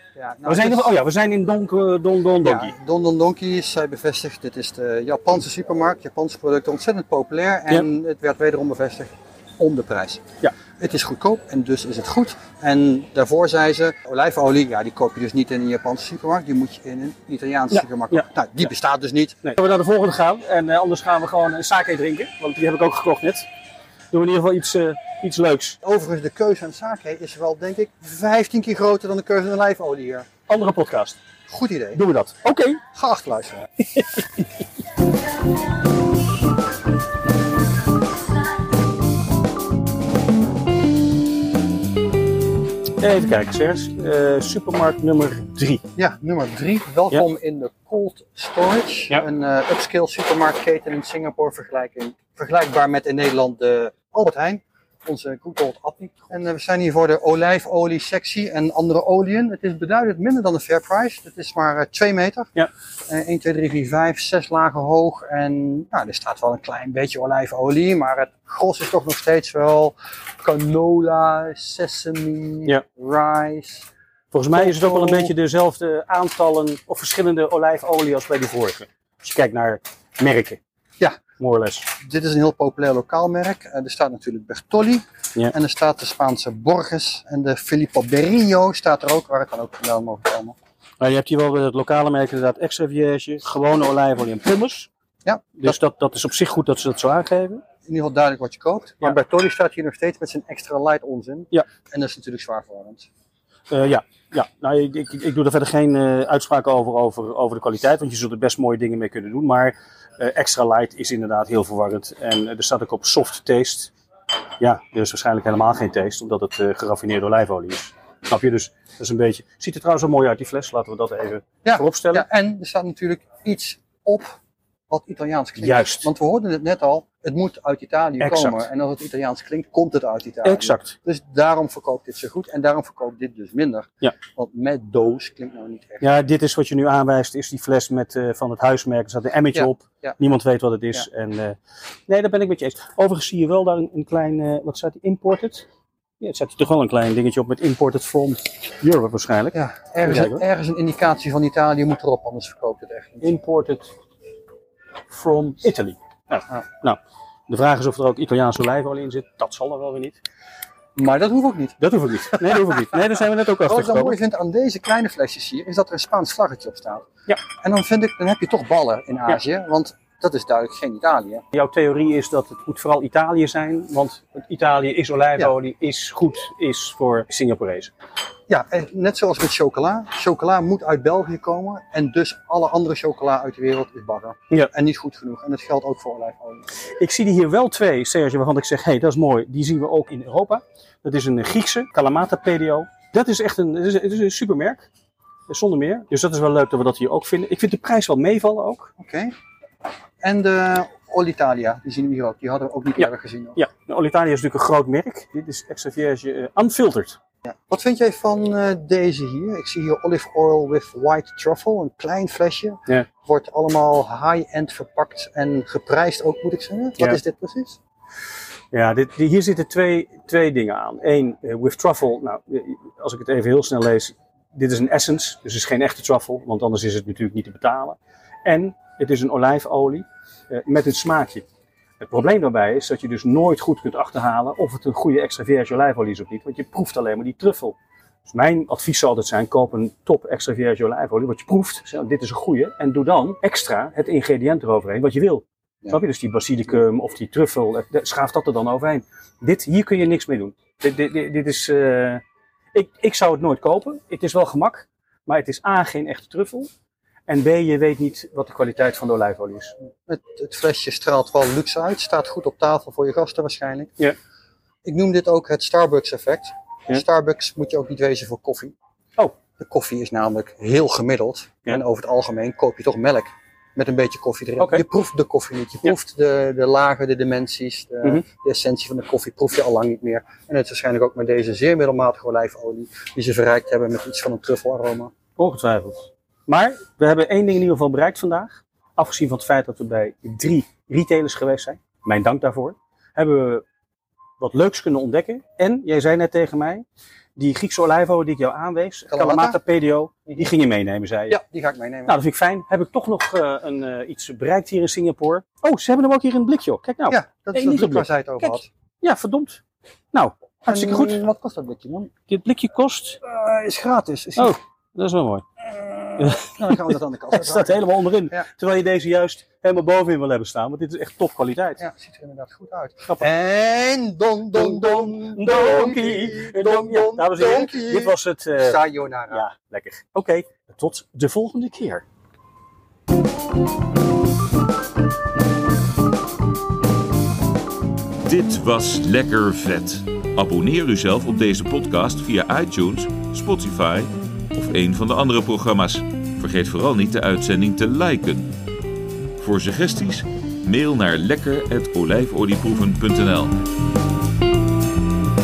Ja, we zijn nog- oh ja, we zijn in Donk, eh, Don Don Donkie. Ja, Don Don Donkey is, zij bevestigt, dit is de Japanse supermarkt, Japanse producten, ontzettend populair en het werd wederom bevestigd om de prijs. Ja. Het is goedkoop en dus is het goed. En daarvoor zei ze, olijfolie, ja die koop je dus niet in een Japanse supermarkt, die moet je in een Italiaanse Ja, supermarkt ja. kopen. Nou, die bestaat dus niet. Nee. Zullen we naar de volgende gaan? En eh, anders gaan we gewoon een sake drinken. Want die heb ik ook gekocht net. Doen we in ieder geval iets, eh, iets leuks. Overigens, de keuze aan sake is wel denk ik 15 keer groter dan de keuze aan olijfolie hier. Andere podcast. Goed idee. Doen we dat. Oké. Geacht luisteren. Even kijken, Serge. Eh, supermarkt nummer 3. Ja, nummer drie. Welkom in de Cold Storage. Ja. Een eh, upscale supermarktketen in Singapore vergelijking, vergelijkbaar met in Nederland de eh, Albert Heijn. onze Google Appie. En eh, we zijn hier voor de olijfolie sectie en andere oliën. Het is beduidend minder dan de fair price. Het is maar eh, 2 meter. Ja. Eh, 1, 2, 3, 4, 5, 6 lagen hoog. En nou, er staat wel een klein beetje olijfolie. Maar het gros is toch nog steeds wel canola, sesame, Ja. rice. Volgens mij is het ook wel een Coco. beetje dezelfde aantallen of verschillende olijfolie als bij die vorige. Als je kijkt naar merken. Ja. More or less. Dit is een heel populair lokaal merk. Eh, er staat natuurlijk Bertolli. Ja. En er staat de Spaanse Borges. En de Filippo Berrio staat er ook, waar het dan ook vandaan mag komen. Maar je hebt hier wel bij het lokale merk inderdaad extra vierge, gewone olijfolie en pummers. Ja, Dus dat, dat is op zich goed dat ze dat zo aangeven. in ieder geval duidelijk wat je koopt. Maar Ja. Bertolli staat hier nog steeds met zijn extra light onzin. Ja. En dat is natuurlijk zwaar verwarrend. Eh, ja, ja. Nou, ik, ik, ik doe er verder geen eh uitspraken over, over, over de kwaliteit, want je zult er best mooie dingen mee kunnen doen. Maar eh, extra light is inderdaad heel verwarrend. En eh, er staat ook op soft taste. Ja, er is waarschijnlijk helemaal geen taste, omdat het eh, geraffineerde olijfolie is. Snap je? Dus dat is een beetje... Ziet er trouwens wel mooi uit, die fles. Laten we dat even Ja, vooropstellen. Ja, en er staat natuurlijk iets op wat Italiaans klinkt. Juist. Want we hoorden het net al, het moet uit Italië Exact. komen. En als het Italiaans klinkt, komt het uit Italië. Exact. Dus daarom verkoopt dit zo goed en daarom verkoopt dit dus minder. Ja. Want met doos klinkt nou niet echt. Ja, dit is wat je nu aanwijst, is die fles met, eh, van het huismerk. Er staat een emmertje Ja, op. ja. Niemand weet wat het is. En, eh, nee, daar ben ik met je eens. Overigens zie je wel daar een, een klein, eh, wat staat die, imported? Ja, het staat hier toch wel een klein dingetje op met imported from Europe waarschijnlijk. Ja, ergens, Even kijken, ergens een indicatie van Italië moet erop, anders verkoopt het echt niet. Imported from Italy. Nou, Ah. nou, de vraag is of er ook Italiaanse olijfolie in zit. Dat zal er wel weer niet. Maar dat hoeft ook niet. Dat hoef ik niet. Nee, dat hoef ik niet. Nee, daar zijn we net ook Wat achter ik dan mooi gekomen. vind aan deze kleine flesjes hier, is dat er een Spaans vlaggetje op staat. Ja. En dan vind ik, dan heb je toch ballen in Azië, want dat is duidelijk geen Italië. Jouw theorie is dat het moet vooral Italië zijn, want Italië is olijfolie, is goed, is voor Singaporezen. Ja, en net zoals met chocola. Chocola moet uit België komen en dus alle andere chocola uit de wereld is bagger. Ja. En niet goed genoeg. En dat geldt ook voor olijfolie. Ik zie er hier wel twee, Serge, waarvan ik zeg, hé, hey, dat is mooi. Die zien we ook in Europa. Dat is een Griekse, Kalamata PDO. Dat is echt een, het is, het is een supermerk, zonder meer. Dus dat is wel leuk dat we dat hier ook vinden. Ik vind de prijs wel meevallen ook. Oké. En de Olitalia, die zien we hier ook. Die hadden we ook niet Ja. eerder gezien. hoor. Ja, nou, Olitalia is natuurlijk een groot merk. Dit is extra vierge eh, unfiltered. Wat vind jij van eh, deze hier? Ik zie hier olive oil with white truffle, een klein flesje. Ja. Wordt allemaal high-end verpakt en geprijsd ook, moet ik zeggen. Wat Ja. is dit precies? Ja, dit, die- hier zitten twee, twee dingen aan. Eén, eh, with truffle. Nou, eh, als ik het even heel snel lees. Dit is een essence, dus het is geen echte truffle. Want anders is het natuurlijk niet te betalen. En het is een olijfolie eh, met een smaakje. Het probleem daarbij is dat je dus nooit goed kunt achterhalen of het een goede extra vierge olijfolie is of niet. Want je proeft alleen maar die truffel. Dus mijn advies zal altijd zijn, koop een top extra vierge olijfolie. Wat je proeft, zeg, dit is een goede. En doe dan extra het ingrediënt eroverheen wat je wil. Ja. Snap je? Dus die basilicum of die truffel, eh, schaaf dat er dan overheen. Dit, hier kun je niks mee doen. Dit, dit, dit, dit is, eh, ik, ik zou het nooit kopen. Het is wel gemak, maar het is A, geen echte truffel. En B, je weet niet wat de kwaliteit van de olijfolie is. Het, het flesje straalt wel luxe uit, staat goed op tafel voor je gasten waarschijnlijk. Ja. Ik noem dit ook het Starbucks effect. Ja. Starbucks moet je ook niet wezen voor koffie. Oh. De koffie is namelijk heel gemiddeld. Ja. En over het algemeen koop je toch melk met een beetje koffie erin. Oké. Je proeft de koffie niet. Je Ja. proeft de, de lagen, de dimensies, de, Mhm. de essentie van de koffie proef je al lang niet meer. En het is waarschijnlijk ook met deze zeer middelmatige olijfolie die ze verrijkt hebben met iets van een truffelaroma. Ongetwijfeld. Maar we hebben één ding in ieder geval bereikt vandaag. Afgezien van het feit dat we bij drie retailers geweest zijn. Mijn dank daarvoor. Hebben we wat leuks kunnen ontdekken. En jij zei net tegen mij, die Griekse olijfolie die ik jou aanwees, Kalamata Kalamata. PDO, die ging je meenemen, zei je. Ja, die ga ik meenemen. Nou, dat vind ik fijn. Heb ik toch nog eh, een, eh, iets bereikt hier in Singapore. Oh, ze hebben hem ook hier in het blikje. joh. Kijk nou. Ja, ja, dat Nee, is dat niet op blik de- waar zij het over Kijk, had. verdomd. Nou, hartstikke En eh, goed. Wat kost dat blikje man? Dit blikje kost... Eh, is gratis. Is Oh, dat is wel mooi. Nou, dan gaan we dat aan de kant Het staat zetten. helemaal onderin. Ja. Terwijl je deze juist helemaal bovenin wil hebben staan. Want dit is echt topkwaliteit. Ja, ziet er inderdaad goed uit. Grappig. En don, don, don, donkie, don, Ja, don, dames en heren, dit donkie. was het. eh, Sayonara. ja, lekker. Oké, tot de volgende keer. Dit was lekker vet. Abonneer uzelf op deze podcast via iTunes, Spotify of een van de andere programma's. Vergeet vooral niet de uitzending te liken. Voor suggesties mail naar lekker@olijfolieproeven.nl.